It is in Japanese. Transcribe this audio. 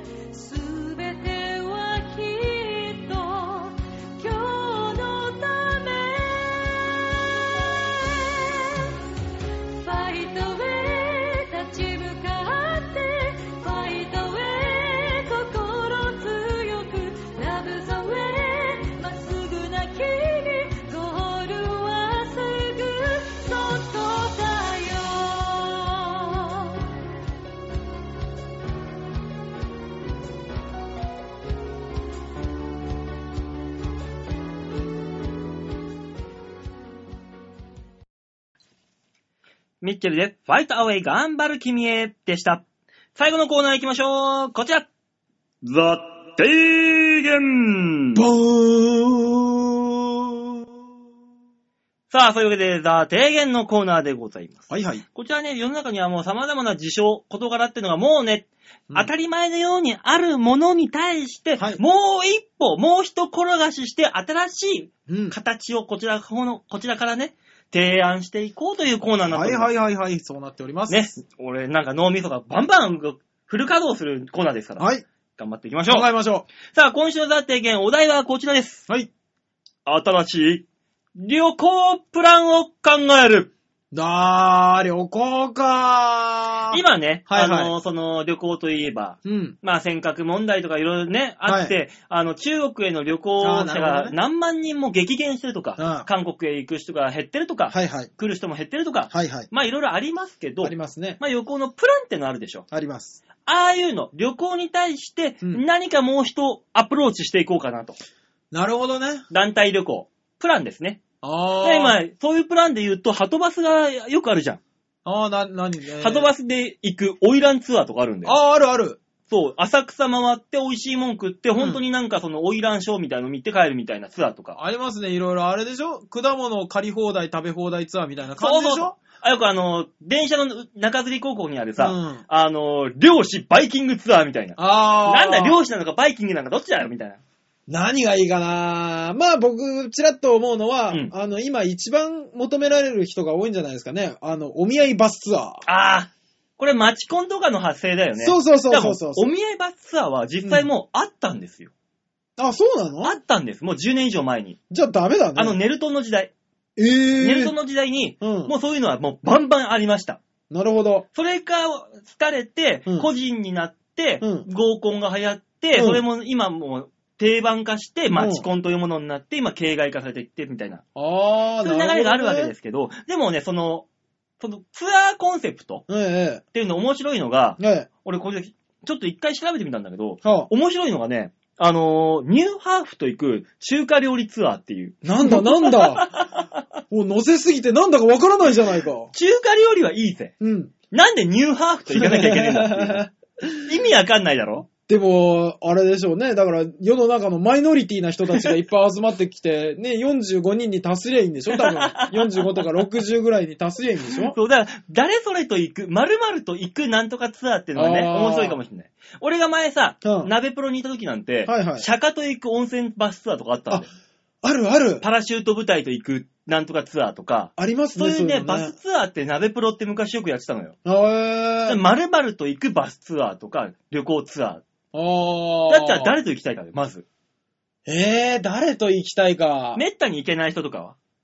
すべてはきっと今日のためファイトウェイ立ち向かってファイトウェイ心強くラブザウェイまっすぐな君ゴールはすぐそこだよミッチェルで、ファイトアウェイ、頑張る君へ。でした。最後のコーナー行きましょう。こちら。ザ・提言ボーンさあ、そういうわけで、ザ・提言のコーナーでございます。はいはい。こちらね、世の中にはもう様々な事象、事柄ってのがもうね、うん当たり前のようにあるものに対して、はいもう一歩、もう一転がしして、新しうんい。形をこちらこのこちらからね、提案していこうというコーナーになっはておいりはます。いはいはい、そうなっております。ね。俺なんか脳みそがバンバンフル稼働するコーナーですから、はい。頑張っていきましょ考えう。ましょさあ、今週のザ提言、お題はこちらです。う。はい。新しい旅行プランを考える。なー、旅行かー。。今ね、はいはいあの、その旅行といえば、うん。まあ尖閣問題とかいろいろね、あって、あの、中国への旅行あ者ーなるほどがね何万人も激減してるとかうん、韓国へ行く人が減ってるとか、はいはい。来る人も減ってるとか、はいはい。まあいろいろありますけどあ、りますね。まあ旅行のプランってのあるでしょ。あります。ああいうの、旅行に対してうん何かもう人アプローチしていこうかなと。なるほどね。団体旅行。プランですね。あー。で今、そういうプランで言うと、ハトバスがよくあるじゃん。あー、な、なに、ねハトバスで行くオイランツアーとかあるんだよ。あー、あるある。そう、浅草回って美味しいもん食って、本当になんかそのオイランショーみたいの見て帰るみたいなツアーとか。ありますね、いろいろ。あれでしょ果物を借り放題、食べ放題ツアーみたいな感じでしょそうあ、よくあの、電車の中吊り高校にあるさ、うんあの、漁師バイキングツアーみたいな。あー。なんだ、漁師なのかバイキングなのかどっちだよみたいな。何がいいかなまあ僕、ちらっと思うのは、うんあの、今一番求められる人が多いんじゃないですかね。あの、お見合いバスツアー。ああ、これマチコンとかの発生だよね。そうそうそうでそもうそうお見合いバスツアーは実際もうあったんですよ。あ、そうなあのったんです。もう10年以上前に。じゃあダメだね。あの、、ネルトンの時代。えー、ネルトンの時代に、うんもうそういうのはもうバンバンありました。なるほど。それか、疲れてうん、個人になって、うん合コンが流行って、うんそれも今もう定番化して、んマチコンというものになって、今形骸化されていってみたいな。あー、。そういう流れがあるわけですすけど、でもね、その、そのツアーコンセプトええっていうの面白いのが、えええ俺これ、ちょっと一回調べてみたんだけど、えはあ、面白いのがね、あのーニューハーフと行く中華料理ツアーっていう。なんだなんだ もう乗せすぎてなんだかわからないじゃないか。中華料理はいいぜ。うん。なんでニューハーフと行かなきゃいけないんだ っていう。意味わかんないだろでも、あれでしょうね。だから、世の中のマイノリティな人たちがいっぱい集まってきて、 ね、45人に達すりゃいいんでしょ多分。45とか60ぐらいに達すりゃいい んでしょそう、だから、誰それと行く、〇〇と行くなんとかツアーっていうのがね、あー面白いかもしれない。俺が前さ、うん鍋プロにいた時なんて、はいはい釈迦と行く温泉バスツアーとかあったんだよ。あるある。パラシュート部隊と行くなんとかツアーとか、ありますそうね、いうね、のバスツアーって鍋プロって昔よくやってたのよ。あーまるまると行くバスツアーとか旅行ツアー。あーだったら誰と行きたいかね、まず。えー、誰と行きたいか。めったに行けない人とかは。